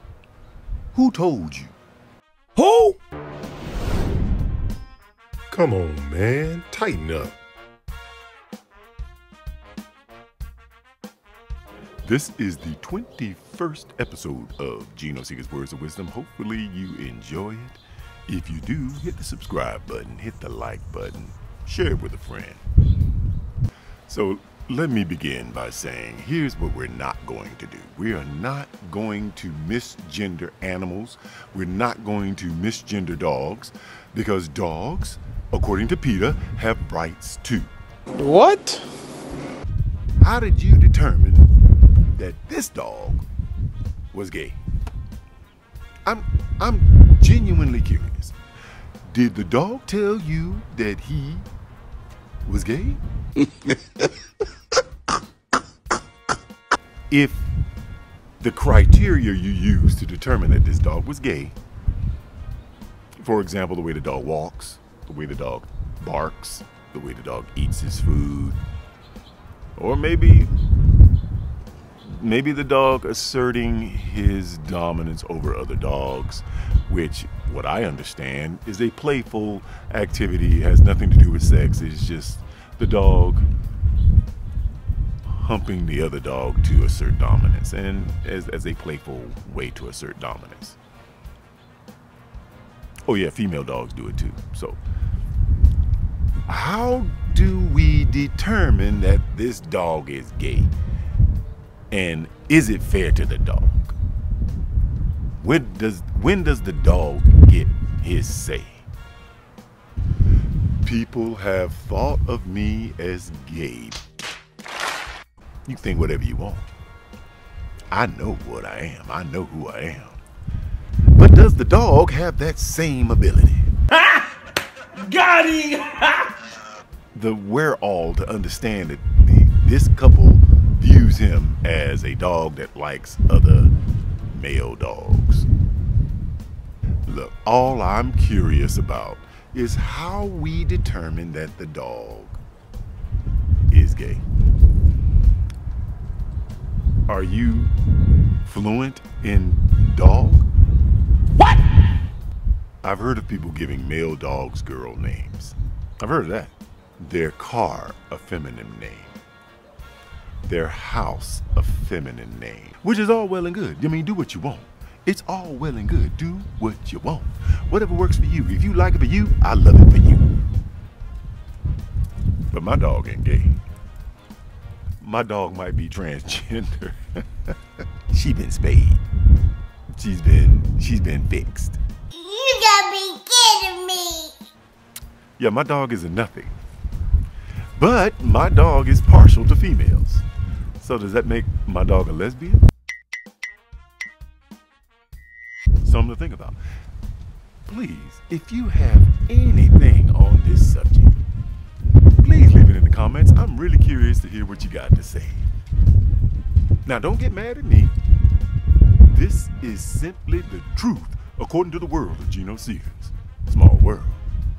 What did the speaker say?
Who told you? Who? Come on, man. Tighten up. This is the 21st episode of Geno Segers' Words of Wisdom. Hopefully, you enjoy it. If you do, hit the subscribe button, hit the like button, share it with a friend. So, let me begin by saying here's what we're not going to do. We are not going to misgender animals. We're not going to misgender dogs because dogs, according to PETA, have rights too. What? How did you determine that this dog was gay? I'm I'm genuinely curious. Did the dog tell you that he was gay? if the criteria you use to determine that this dog was gay, for example, the way the dog walks, the way the dog barks, the way the dog eats his food, or maybe maybe the dog asserting his dominance over other dogs, which what I understand is a playful activity, it has nothing to do with sex. It's just the dog humping the other dog to assert dominance and as, as a playful way to assert dominance. Oh yeah, female dogs do it too. So how do we determine that this dog is gay? And is it fair to the dog? When does when does the dog get his say? People have thought of me as gay. You think whatever you want. I know what I am. I know who I am. But does the dog have that same ability? Got him! the where-all to understand that the, this couple views him as a dog that likes other male dogs. Look, all I'm curious about is how we determine that the dog is gay. Are you fluent in dog? What? I've heard of people giving male dogs girl names. I've heard of that. Their car, a feminine name. Their house, a feminine name. Which is all well and good. I mean, do what you want. It's all well and good. Do what you want. Whatever works for you. If you like it for you, I love it for you. But my dog ain't gay. My dog might be transgender. she been spayed. She's been she's been fixed. You gotta be kidding me. Yeah, my dog is a nothing. But my dog is partial to females. So does that make my dog a lesbian? Something to think about. Please, if you have anything on this subject, please leave it in the comments. I'm really curious to hear what you got to say. Now, don't get mad at me. This is simply the truth according to the world of Geno Segers. Small world,